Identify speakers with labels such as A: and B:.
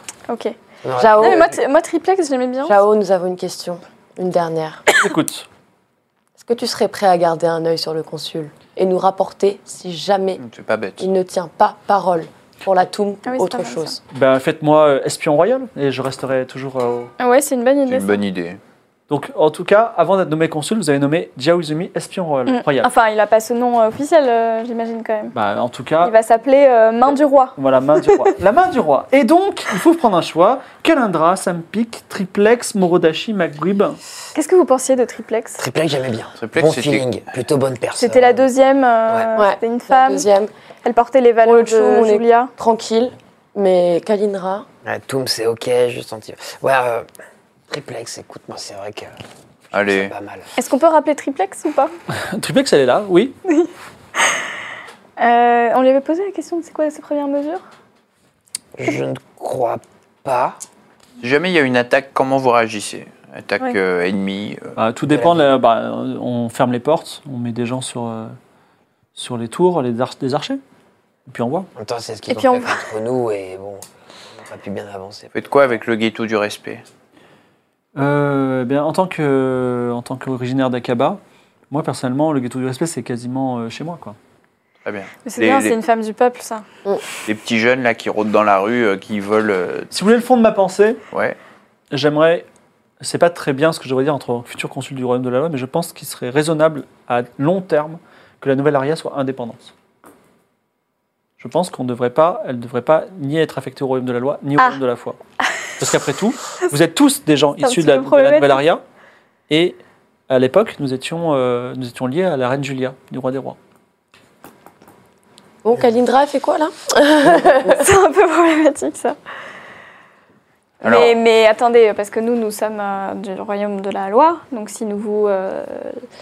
A: Ok.
B: On aurait-
C: Jao.
A: Non, mais moi, tri- moi, triplex, j'aimais bien.
C: Jao, nous avons une question. Une dernière.
D: Je vous écoute.
C: Est-ce que tu serais prêt à garder un œil sur le consul et nous rapporter si jamais
E: C'est pas bête.
C: il ne tient pas parole pour la tombe
A: Ah oui,
C: ou
A: c'est
C: autre
A: pas mal,
C: chose
D: Ben, faites-moi euh, espion royal et je resterai toujours. euh, au-
A: Ah Ouais, c'est une bonne
E: C'est
A: idée.
E: une bonne idée.
D: Donc, en tout cas, avant d'être nommé consul, vous avez nommé Jao Izumi espion royal.
A: Mm.
D: royal.
A: Enfin, il a pas ce nom euh, officiel, euh, j'imagine quand même.
D: Bah, en tout
E: Ah.
D: cas,
A: Il va s'appeler euh, Main du Roi.
D: voilà, main du roi. la main du roi. Et donc, il faut prendre un choix. Kalindra, Sampik, Triplex, Morodashi, McGrib.
A: Qu'est-ce que vous pensiez de triplex
B: Triplex, j'aimais bien.
E: Triplex,
B: bon
E: c'était-
B: feeling, plutôt bonne personne.
A: C'était la deuxième, euh,
C: Ouais. Ouais.
A: c'était une
C: La
A: femme.
C: deuxième,
A: Elle portait les valeurs
C: Pour le
A: de
C: chou, on est-
A: Julia.
C: tranquille, mais Kalindra,
B: Ouais, Toum, c'est ok, je sentis. Ouais, euh, Triplex, écoute-moi, c'est vrai que c'est
E: Allez.
B: pas mal.
A: Est-ce qu'on peut rappeler triplex ou pas
D: Triplex, elle est là, oui.
A: Euh, On lui avait posé la question de c'est quoi ses premières mesures
B: Je ne crois pas.
E: Si jamais il y a une attaque, comment vous réagissez Attaque
A: Ouais.
E: euh, ennemie. euh,
D: Bah, tout dépend. de la- bah, euh, on ferme les portes, on met des gens sur, euh, sur les tours, les ar- des archers. Et puis on voit.
B: En même temps, c'est ce
A: Et
B: qu'ils ont
A: puis
B: fait
A: on
B: contre nous et bon, on aurait pu bien avancer.
E: Faites quoi avec le ghetto du respect
D: Euh, eh bien, en tant que en tant qu'originaire d'Akaba, moi personnellement, le ghetto du respect, c'est quasiment euh, chez moi, quoi.
E: Très bien.
A: Mais C'est
E: Les-
A: bien,
E: les-
A: c'est une femme du peuple, ça.
E: Les petits jeunes là qui rôdent dans la rue, euh, qui veulent. euh,
D: Si vous voulez le fond de ma pensée,
E: ouais.
D: j'aimerais. C'est pas très bien ce que je dois dire entre futur consul du royaume de la loi, mais je pense qu'il serait raisonnable à long terme que la nouvelle Aria soit indépendante. Je pense qu'on ne devrait pas, elle ne devrait pas ni être affectée au royaume de la loi, ni au
A: Ah.
D: royaume de la foi. Parce qu'après tout, vous êtes tous des gens
A: C'est un
D: issus de
A: petit
D: la, de la
A: peu
D: nouvelle
A: problématique.
D: Aria, et à l'époque, nous étions, euh, nous étions liés à la reine Julia, du roi des rois.
C: Bon, Kalindra, elle fait quoi là
A: C'est un peu problématique, ça.
E: Alors-
A: Mais, mais attendez, parce que nous, nous sommes euh, du royaume de la Loire, donc si nous vous... euh,